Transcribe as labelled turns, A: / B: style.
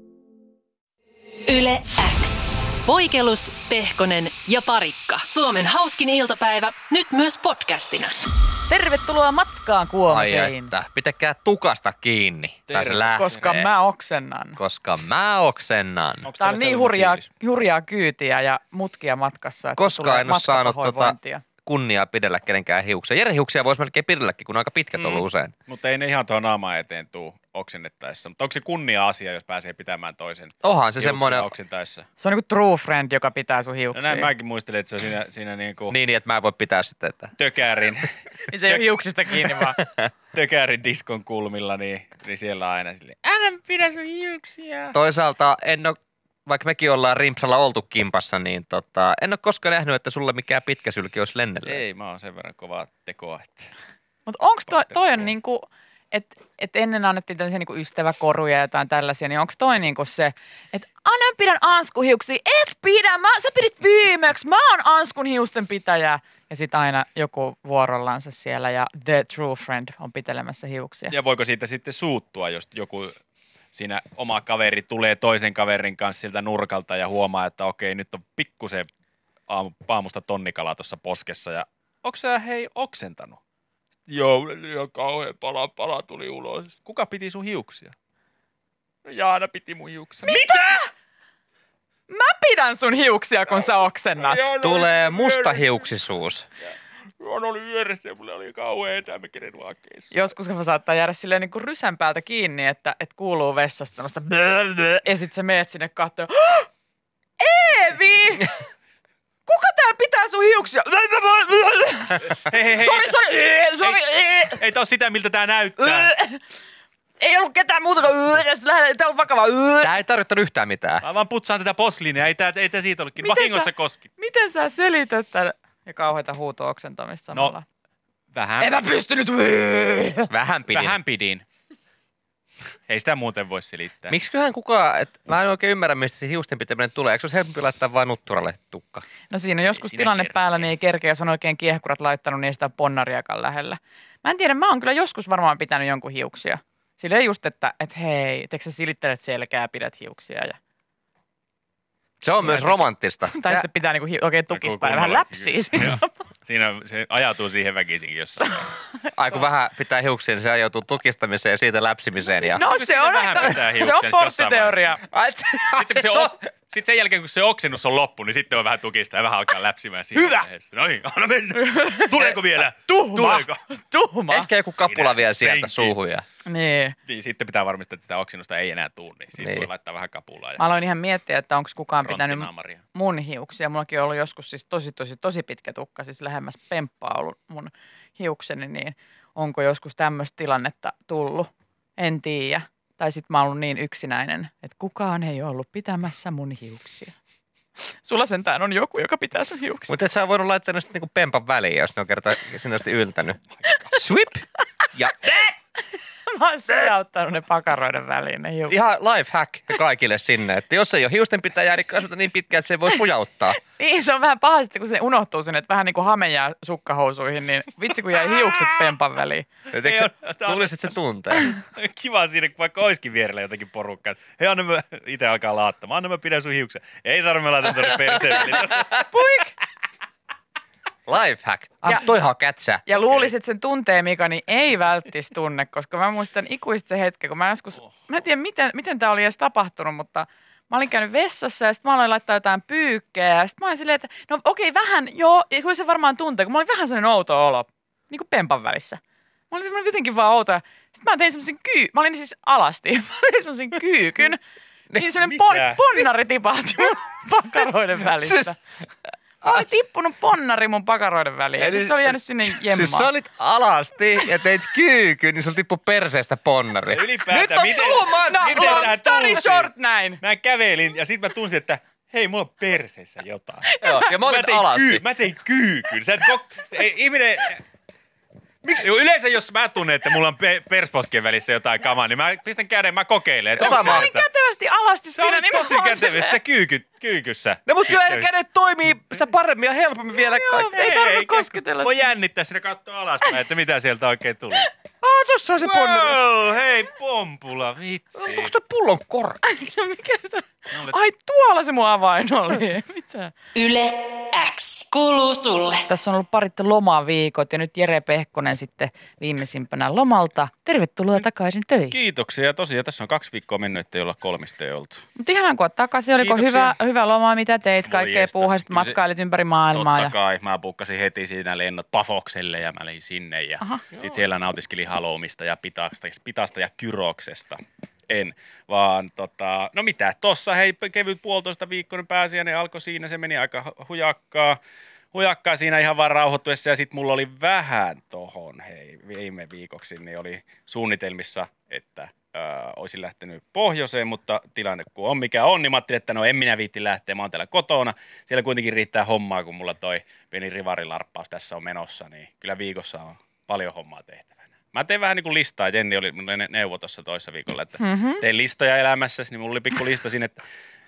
A: Yle X. Voikelus, Pehkonen ja Parikka. Suomen hauskin iltapäivä, nyt myös podcastina.
B: Tervetuloa matkaan
C: Ai
B: Kuopioon,
C: että, pitäkää tukasta kiinni. Tai se lähtee.
B: koska mä oksennan.
C: Koska mä oksennan.
D: Onks
B: Tää on
D: teillä
B: niin
D: sellainen
B: hurjaa,
D: fiilis?
B: hurjaa kyytiä ja mutkia matkassa, että
C: Koska
B: tulee
C: en ole saanut tota
B: matkapahvoinvointia.
C: kunniaa pidellä kenenkään hiuksia. Jere hiuksia voisi melkein pidelläkin, kun on aika pitkät
D: Mm.
C: ollut usein.
D: Mutta ei ne ihan tuohon naamaa eteen tuu oksennettaessa. Mutta onko se kunnia-asia, jos pääsee pitämään toisen
C: Onhan se
D: hiuksen
C: semmoinen,
D: oksentaessa?
B: Se on niinku true friend, joka pitää sun
D: No
B: hiuksia.
D: näin mäkin muistelin, että se on siinä, siinä niinku niin.
C: niin, niin, että mä en voi pitää sitä. Että.
D: tökärin,
B: Niin se ei ole hiuksista kiinni vaan.
D: tökärin diskon kulmilla, niin, niin siellä on aina silleen.
B: Älä pidä sun hiuksia.
C: Toisaalta en ole, vaikka mekin ollaan rimpsalla oltu kimpassa, niin tota, en ole koskaan nähnyt, että sulle mikään pitkä sylki olisi lennellä.
D: Ei, mä oon sen verran kovaa tekoa. Että.
B: Mutta onko toi, toi on niinku, että et ennen annettiin tämmöisiä niinku ystäväkoruja ja jotain tällaisia, niin onko toi niinku se, että aina mä pidän anskuhiuksia, et pidä, mä, sä pidit viimeksi, mä oon anskun hiusten pitäjä. Ja sitten aina joku vuorollansa siellä ja the true friend on pitelemässä hiuksia.
D: Ja voiko siitä sitten suuttua, jos joku siinä oma kaveri tulee toisen kaverin kanssa siltä nurkalta ja huomaa, että okei, nyt on pikkusen aamu, aamusta tonnikala tuossa poskessa ja onko sä hei oksentanut? Joo, ja kauhean pala, pala tuli ulos. Kuka piti sun hiuksia? No Jaana piti mun hiuksia.
B: Mä pidän sun hiuksia, kun sä oksennat.
C: Tulee mustahiuksisuus.
D: Jaana oli vieressä ja mulla oli kauhean tämmöinen vaakkeissa.
B: Joskus vaan saattaa jäädä silleen niin kuin rysän päältä kiinni, että, että kuuluu vessasta semmoista blö, blö, ja sit sä meet sinne kattoo. Eevi! Kuka tää pitää sun hiuksia?
D: Hei, hei, hei.
B: Sori, sori, ee, sori. ee,
D: Ei tää oo sitä, miltä tää näyttää.
B: ee. Ei ollut ketään muuta kuin ee, ja sit lähellä, tää on vakava. ee.
C: Tämä ei tarkoittanut yhtään mitään.
D: Mä vaan putsaan tätä posliinia, ei tää, ei tää siitä ollutkin.
B: Miten
D: Vahingossa
B: sä-
D: koski.
B: Miten sä selität tän? Ja kauheita huuto-oksentamista
D: No,
B: samalla.
D: Vähän.
B: en mä pystynyt. ee.
C: Vähän pidin.
D: Vähän pidin. Ei sitä muuten voi selittää.
C: Miksiköhän kukaan, et, mä en oikein ymmärrä, mistä se hiusten pitäminen tulee. Eikö se olisi helpompi laittaa vain nutturalle tukka?
B: No siinä on joskus
D: siinä
B: tilanne
D: kerkeä.
B: päällä, niin ei kerkeä, jos on oikein kiehkurat laittanut, niin ei sitä ole ponnariakaan lähellä. Mä en tiedä, mä oon kyllä joskus varmaan pitänyt jonkun hiuksia. Silleen just, että et hei, teikö sä silittelet selkää ja pidät hiuksia. Ja,
C: Se on myös romanttista.
B: tai
C: Ja-
B: sitten pitää niinku hi- oikein tukistaa ja vähän
D: kummalla-
B: läpsiä. siinä
D: Joo.
B: samalla.
D: Siinä se ajatuu siihen väkisinkin jossain.
C: Ai kun vähän pitää hiuksia, niin se ajautuu tukistamiseen ja siitä läpsimiseen. Ja...
B: No
D: Kyllä
B: se
D: siinä
B: on,
D: vähän
B: aika,
D: pitää
B: se
D: hiuksia
B: on
D: sitten jossain
B: porttiteoria.
C: Ai, se,
D: Sitten, kun se
C: on...
D: o- sit sen jälkeen, kun se oksennus on loppu, niin sitten on vähän tukista ja vähän alkaa läpsimään siinä
B: Hyvä!
D: vaiheessa. No niin, anna mennä. Tuleeko vielä?
B: Tuhma,
D: Tuleeko?
B: tuhma.
C: Ehkä joku kapula
D: Sinä
C: vielä sieltä
D: senkin.
C: suuhun. Ja...
B: Niin.
D: Niin, sitten pitää varmistaa, että sitä oksennusta ei enää tuu, niin siitä
C: Niin.
D: voi laittaa vähän kapulaa ja
B: Mä aloin ihan miettiä, että onko kukaan pitänyt
D: rontinaamaria.
B: mun hiuksia. Mullakin on ollut joskus siis tosi, tosi, tosi pitkä tukka, siis lähemmäs pemppaa ollut mun hiukseni, niin onko joskus tämmöistä tilannetta tullut? En tiedä. Tai sitten mä oon ollut niin yksinäinen, että kukaan ei ole ollut pitämässä mun hiuksia. Sulla sentään on joku, joka pitää sun hiuksia.
C: Mutta et sä voinut laittaa ne sitten niinku pempan väliin, jos ne on kerta sinne asti yltänyt. Swip! Ja
B: Mä oon sujauttanut ne pakaroiden väliin ne hiukset.
C: ihan life hack kaikille sinne, että jos ei ole hiusten pitäjää, niin kasvata niin pitkään, että se ei voi sujauttaa.
B: Niin, se on vähän paha sitten, kun se unohtuu sinne, että vähän niin kuin hame jää sukkahousuihin, niin vitsi kun jäi hiukset pempan väliin.
C: Et eikö se, luulisi, että se tuntee.
D: Kiva siinä, kun vaikka olisikin vierellä jotakin porukkaa. että Hei, anna mä, itse alkaa laattamaan, anna mä pidän sun hiuksen. Ei tarvitse laittaa tuonne perseen. väliin.
B: Puik!
C: Life hack. Ah,
B: Ja-
C: toihan on kätsä.
B: Ja luulisin, että sen tuntee Mika, niin ei välttis tunne, koska mä muistan ikuisesti se hetki, kun mä joskus, mä en tiedä miten, miten tämä oli edes tapahtunut, mutta mä olin käynyt vessassa ja sitten mä aloin laittaa jotain pyykkää ja sitten mä olin silleen, että no okei vähän, joo, ja kyllä se varmaan tuntee, kun mä olin vähän sellainen outo olo, niin kuin pempan välissä. Mä olin, mä olin jotenkin vaan outo. Sitten mä tein semmoisen kyy, mä olin siis alasti, mä tein semmoisen kyykyn, niin semmoinen
D: mitä?
B: pon, ponnari tipahti mun pakaroiden välistä. Mä oli tippunut ponnari mun pakaroiden väliin ja
C: Eli-
B: sitten se oli jäänyt sinne jemmaan.
C: Siis sä olit alasti ja teit kyykyn, niin sulla tippui perseestä ponnari.
D: Ylipäätään,
C: Nyt on
D: miten-
C: tuomaan!
B: No,
D: Miten
B: long
D: tää
B: story
D: tultiin?
B: short näin.
D: Mä kävelin ja sitten mä tunsin, että hei, mulla on perseessä jotain.
C: Joo, ja mä olin
D: tein,
C: alasti.
D: mä tein kyykyn. Sä et kok- ei, ihminen, Miksi? Yleensä jos mä tunnen, että mulla on pe- persposkien välissä jotain kamaa, niin mä pistän käden, mä kokeilen. Että onko
C: Sama.
D: se,
B: Niin
D: että...
B: kätevästi alasti
D: se on
B: siinä.
D: tosi
B: nimenomaan
D: kätevistä, se
B: silleen.
D: kyyky, kyykyssä.
C: No mut kyllä ne
D: Kyy-
C: kädet toimii sitä paremmin ja helpommin vielä. kaikki.
B: Ei tarvitse
D: käy.
B: kosketella
D: Voi
B: sitä.
D: jännittää sinne katsoa alaspäin, että mitä sieltä oikein tuli.
C: Ah, tossa on se ponneri.
D: Wow, hei pompula, vitsi.
C: Onko se pullon korkki?
B: Ai tuolla se mun avain oli. Mitä?
A: Yle X kuuluu sulle.
B: Tässä on ollut parit lomaviikot ja nyt Jere Pehkonen sitten viimeisimpänä lomalta. Tervetuloa takaisin töihin.
D: Kiitoksia. Tosiaan tässä on kaksi viikkoa mennyt, ettei olla kolmista ei oltu.
B: Mutta ihanan kun oot takaisin. Oliko hyvä,
D: Kiitoksia.
B: hyvä loma, mitä teit?
D: Voi
B: Kaikkea
D: No jestas,
B: puuhasit,
D: kyllä se-
B: matkailit ympäri maailmaa.
D: Totta kai. Mä pukkasin heti siinä lennot Pafokselle ja mä olin sinne. Ja
B: Aha.
D: sit siellä nautiskelin haloumista ja pitasta, pitasta ja kyroksesta. En, vaan tota, no mitä, tossa hei kevyt puolitoista viikkoa niin pääsiäinen alkoi siinä, se meni aika hu- hujakkaa. Hujakkaa siinä ihan vaan rauhoittuessa ja sit mulla oli vähän tohon hei viime viikoksi, niin oli suunnitelmissa, että ää, Äh, olisin lähtenyt pohjoiseen, mutta tilanne kun on mikä on, niin mä ajattelin, että no en minä viitti lähteä, mä oon täällä kotona. Siellä kuitenkin riittää hommaa, kun mulla toi pieni rivarilarppaus tässä on menossa, niin kyllä viikossa on paljon hommaa tehtävänä. Mä tein vähän niin kuin listaa, Jenni oli mun ne- neuvo tuossa toissa viikolla, että
B: Mhm.
D: tein listoja elämässäsi, niin mulla oli pikku lista siinä, että